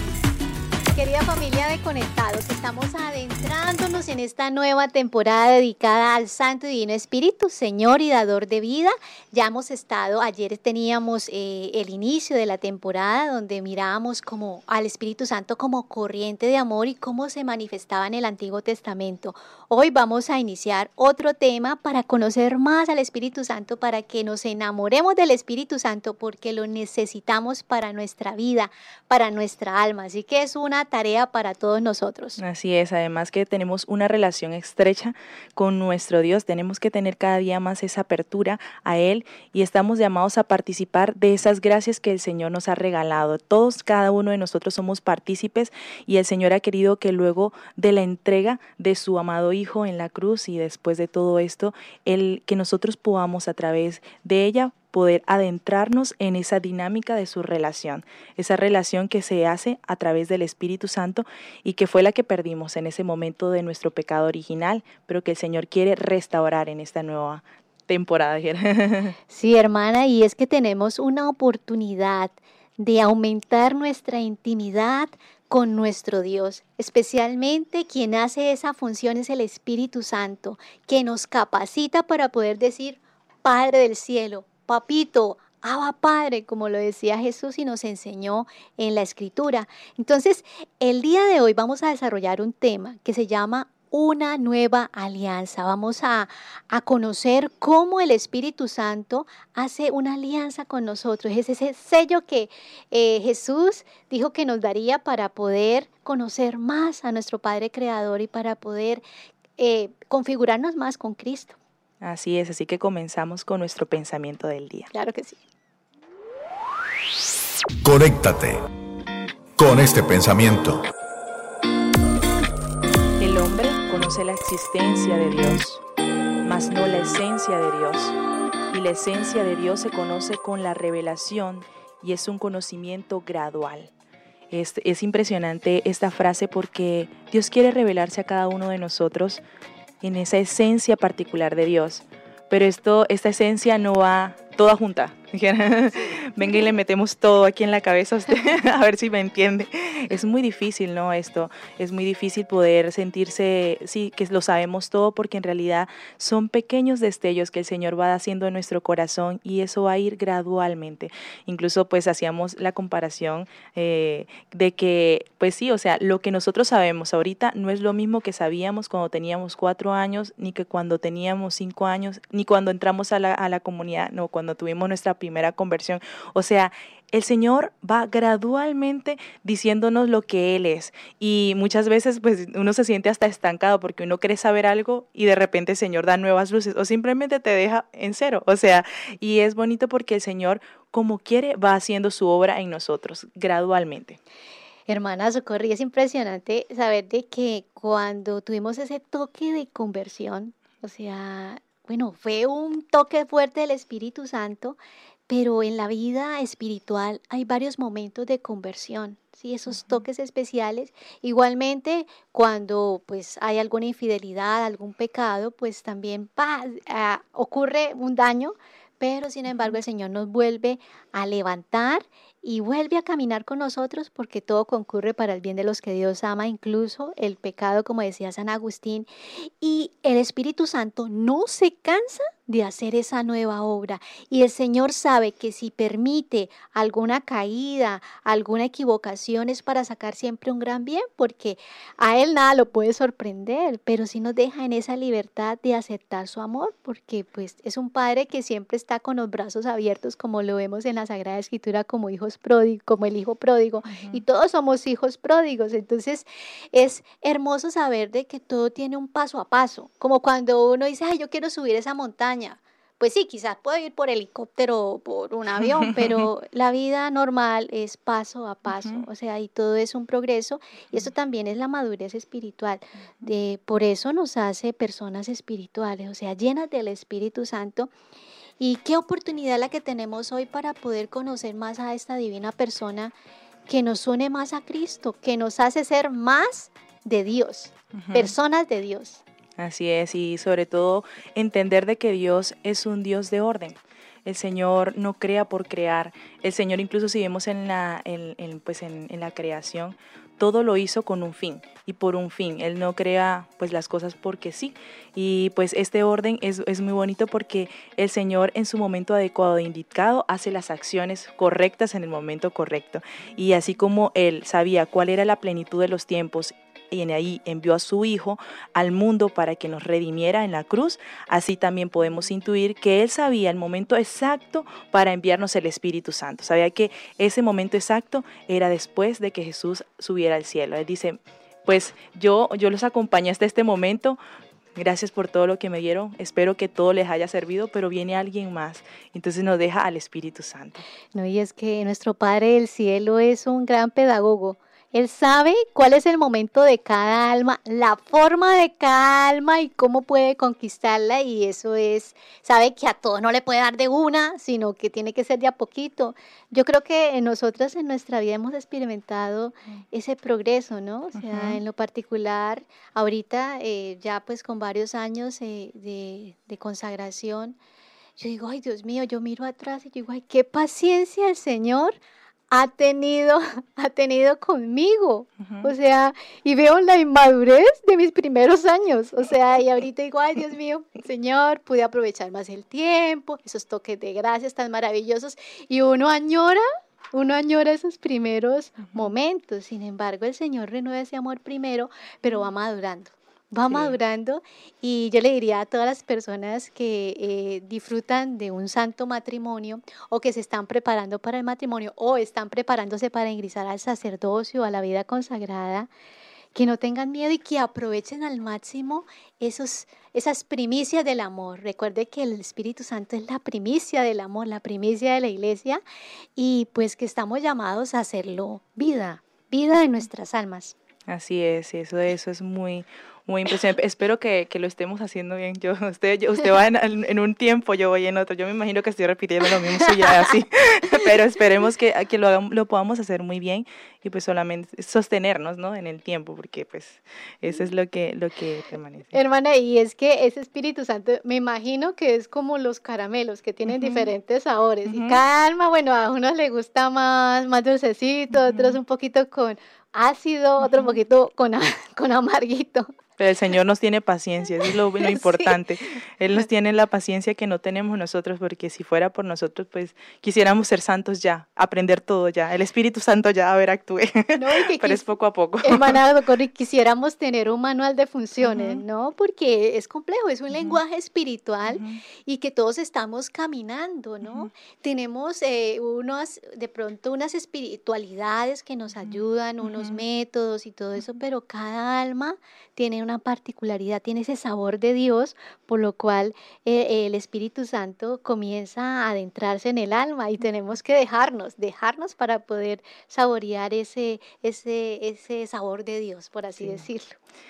Querida familia de Conectados, estamos adentrándonos en esta nueva temporada dedicada al Santo y Divino Espíritu, Señor y Dador de vida. Ya hemos estado, ayer teníamos eh, el inicio de la temporada donde mirábamos como al Espíritu Santo como corriente de amor y cómo se manifestaba en el Antiguo Testamento. Hoy vamos a iniciar otro tema para conocer más al Espíritu Santo, para que nos enamoremos del Espíritu Santo porque lo necesitamos para nuestra vida, para nuestra alma. Así que es una tarea para todos nosotros. Así es, además que tenemos una relación estrecha con nuestro Dios, tenemos que tener cada día más esa apertura a Él y estamos llamados a participar de esas gracias que el Señor nos ha regalado. Todos, cada uno de nosotros somos partícipes y el Señor ha querido que luego de la entrega de su amado Hijo en la cruz y después de todo esto, el que nosotros podamos a través de ella poder adentrarnos en esa dinámica de su relación, esa relación que se hace a través del Espíritu Santo y que fue la que perdimos en ese momento de nuestro pecado original, pero que el Señor quiere restaurar en esta nueva temporada. Sí, hermana, y es que tenemos una oportunidad de aumentar nuestra intimidad con nuestro Dios. Especialmente quien hace esa función es el Espíritu Santo, que nos capacita para poder decir, Padre del cielo, papito, Abba Padre, como lo decía Jesús y nos enseñó en la Escritura. Entonces, el día de hoy vamos a desarrollar un tema que se llama una nueva alianza. Vamos a, conocer cómo el Espíritu Santo hace una alianza con nosotros. Es ese sello que eh, Jesús dijo que nos daría para poder conocer más a nuestro Padre Creador y para poder eh, configurarnos más con Cristo. Así es, así que comenzamos con nuestro pensamiento del día. Claro que sí. Conéctate con este pensamiento. Conoce la existencia de Dios, mas no la esencia de Dios. Y la esencia de Dios se conoce con la revelación y es un conocimiento gradual. Es, es, impresionante esta frase porque Dios quiere revelarse a cada uno de nosotros en esa esencia particular de Dios. Pero esto, esta esencia no va toda junta. Venga y le metemos todo aquí en la cabeza a usted, a ver si me entiende. Es muy difícil, ¿no? Esto, es muy difícil poder sentirse, sí, que lo sabemos todo, porque en realidad son pequeños destellos que el Señor va haciendo en nuestro corazón y eso va a ir gradualmente. Incluso pues hacíamos la comparación eh, de que, pues sí, o sea, lo que nosotros sabemos ahorita no es lo mismo que sabíamos cuando teníamos cuatro años, ni que cuando teníamos cinco años, ni cuando entramos a la, a la comunidad, no, cuando tuvimos nuestra primera conversión. O sea, el Señor va gradualmente diciéndonos lo que Él es. Y muchas veces pues uno se siente hasta estancado porque uno quiere saber algo y de repente el Señor da nuevas luces o simplemente te deja en cero. O sea, y es bonito porque el Señor como quiere va haciendo su obra en nosotros gradualmente. Hermana Socorri, es impresionante saber de que cuando tuvimos ese toque de conversión, o sea, bueno, fue un toque fuerte del Espíritu Santo, pero en la vida espiritual hay varios momentos de conversión, ¿sí? esos toques especiales. Igualmente, cuando pues hay alguna infidelidad, algún pecado, pues también ah, ocurre un daño, pero sin embargo el Señor nos vuelve a levantar y vuelve a caminar con nosotros porque todo concurre para el bien de los que Dios ama, incluso el pecado, como decía San Agustín. Y el Espíritu Santo no se cansa de hacer esa nueva obra. Y el Señor sabe que si permite alguna caída, alguna equivocación, es para sacar siempre un gran bien, porque a Él nada lo puede sorprender, pero si nos deja en esa libertad de aceptar su amor, porque pues es un Padre que siempre está con los brazos abiertos, como lo vemos en la Sagrada Escritura, como hijos pródigos, como el Hijo pródigo, y todos somos hijos pródigos. Entonces es hermoso saber de que todo tiene un paso a paso, como cuando uno dice, ay, yo quiero subir esa montaña pues sí, quizás puedo ir por helicóptero o por un avión, pero la vida normal es paso a paso, o sea, y todo es un progreso, y eso también es la madurez espiritual. De, por eso nos hace personas espirituales, o sea, llenas del Espíritu Santo. Y qué oportunidad la que tenemos hoy para poder conocer más a esta divina persona que nos une más a Cristo, que nos hace ser más de Dios, personas de Dios. Así es, y sobre todo entender de que Dios es un Dios de orden. El Señor no crea por crear. El Señor incluso si vemos en la, pues en, la creación, todo lo hizo con un fin y por un fin. Él no crea pues las cosas porque sí. Y pues este orden es, es, muy bonito porque el Señor en su momento adecuado e indicado hace las acciones correctas en el momento correcto. Y así como Él sabía cuál era la plenitud de los tiempos y en ahí envió a su Hijo al mundo para que nos redimiera en la cruz, así también podemos intuir que Él sabía el momento exacto para enviarnos el Espíritu Santo. Sabía que ese momento exacto era después de que Jesús subiera al cielo. Él dice, pues yo, yo los acompañé hasta este momento, Gracias por todo lo que me dieron. Espero que todo les haya servido, pero viene alguien más. Entonces nos deja al Espíritu Santo. No, y es que nuestro Padre del Cielo es un gran pedagogo. Él sabe cuál es el momento de cada alma, la forma de cada alma y cómo puede conquistarla y eso es, sabe que a todos no le puede dar de una, sino que tiene que ser de a poquito. Yo creo que nosotras en nuestra vida hemos experimentado ese progreso, ¿no? O sea, en lo particular, ahorita eh, ya pues con varios años eh, de, de consagración, yo digo, ay Dios mío, yo miro atrás y digo, ay, qué paciencia el Señor ha tenido, ha tenido conmigo. O sea, y veo la inmadurez de mis primeros años. O sea, y ahorita digo, ay Dios mío, Señor, pude aprovechar más el tiempo, esos toques de gracias tan maravillosos. Y uno añora, uno añora esos primeros momentos. Sin embargo, el Señor renueva ese amor primero, pero va madurando va madurando y yo le diría a todas las personas que eh, disfrutan de un santo matrimonio o que se están preparando para el matrimonio o están preparándose para ingresar al sacerdocio, a la vida consagrada, que no tengan miedo y que aprovechen al máximo esos, esas primicias del amor. Recuerde que el Espíritu Santo es la primicia del amor, la primicia de la iglesia y pues que estamos llamados a hacerlo vida, vida de nuestras almas. Así es, eso, eso es muy, muy impresionante. Espero que, que, lo estemos haciendo bien. Yo, usted, usted va en, en, un tiempo, yo voy en otro. Yo me imagino que estoy repitiendo lo mismo ya así, pero esperemos que, que lo, lo podamos hacer muy bien y pues solamente sostenernos, ¿no? En el tiempo, porque pues eso es lo que, lo que permanece. Hermana, y es que ese Espíritu Santo, me imagino que es como los caramelos que tienen diferentes sabores y calma, bueno, a unos le gusta más, más dulcecito, otros un poquito con ácido, otro poquito con, con amarguito. Pero el Señor nos tiene paciencia, eso es lo, importante. Él nos tiene la paciencia que no tenemos nosotros, porque si fuera por nosotros, pues quisiéramos ser santos ya, aprender todo ya. El Espíritu Santo ya, a ver, actúe. No, Pero es poco a poco. Hermana, quisiéramos tener un manual de funciones, ¿no? Porque es complejo, es un lenguaje espiritual y que todos estamos caminando, ¿no? Tenemos eh, unos, de pronto, unas espiritualidades que nos ayudan, unos métodos y todo eso, pero cada alma tiene una particularidad, tiene ese sabor de Dios, por lo cual eh, el Espíritu Santo comienza a adentrarse en el alma y tenemos que dejarnos, dejarnos para poder saborear ese, ese, ese sabor de Dios, por así decirlo